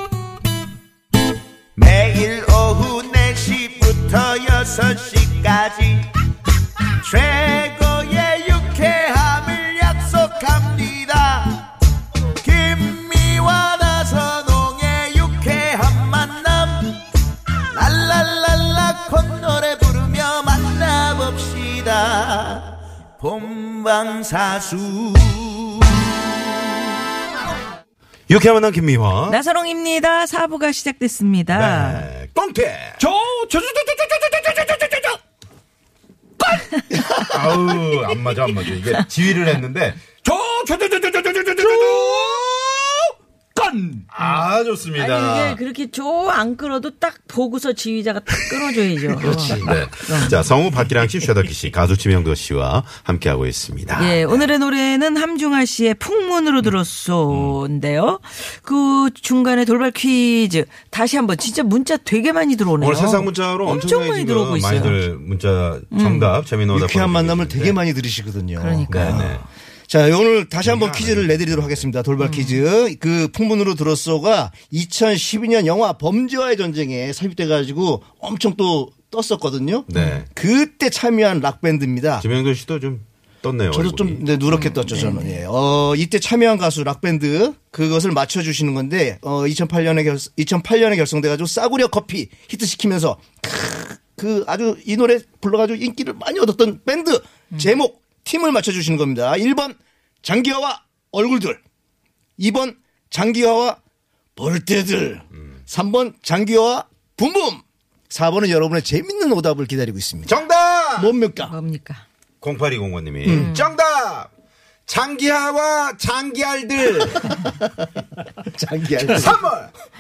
매일 오후 4시부터 6시까지 최고의 유쾌함을 약속합니다 김미와 나선홍의 유쾌한 만남 랄랄랄라 콧노래 부르며 만나봅시다 본방사수 유쾌한 만남 어? 김미화. 나서롱입니다. 사부가 시작됐습니다. 네. 꽁태. 저, 저, 저, 저, 저, 저, 저, 저, 저, 저, 저, 저, 저. 아우, 안 맞아, 안 맞아. 이게 지휘를 했는데. 저, 저, 저, 저, 저, 저, 저, 저, 저, 저, 저. 건. 아, 좋습니다. 아니 이게 그렇게 저 안 끌어도 딱 보고서 지휘자가 딱 끌어줘야죠. 그렇지. 네. 자, 성우 박기랑 씨, 셔덕기 씨, 가수 지명도 씨와 함께하고 있습니다. 예, 오늘의 노래는 함중아 씨의 풍문으로 들었소인데요. 그 중간에 돌발 퀴즈 다시 한번 진짜 문자 되게 많이 들어오네요. 오늘 세상 문자로 엄청 엄청 많이 들어오고 있어요. 음. 많이들 문자 정답 재미노다 유쾌한 만남을 네. 되게 많이 들으시거든요. 그러니까요. 네, 네. 자, 오늘 다시 한번 퀴즈를 내드리도록 하겠습니다. 음. 돌발 퀴즈. 그 풍문으로 들었소가 2012년 영화 범죄와의 전쟁에 삽입돼가지고 엄청 또 떴었거든요. 네. 그때 참여한 락밴드입니다. 지명도 씨도 좀 떴네요. 저도 좀 얼굴이. 음, 네, 누렇게 떴죠 저는. 예. 어 이때 참여한 가수 락밴드 그것을 맞춰 주시는 건데 어 2008년에 결 2008년에 결성돼가지고 싸구려 커피 히트 시키면서 그 아주 이 노래 불러가지고 인기를 많이 얻었던 밴드 음. 제목 팀을 맞춰 주시는 겁니다. 1번 장기화와 얼굴들, 2번 장기화와 벌떼들, 음. 3번 장기화와 붐붐, 4번은 여러분의 재밌는 오답을 기다리고 있습니다. 정답! 뭡니까? 뭡니까? 08202님이. 음. 정답! 장기하와 장기알들. 장기화. 3월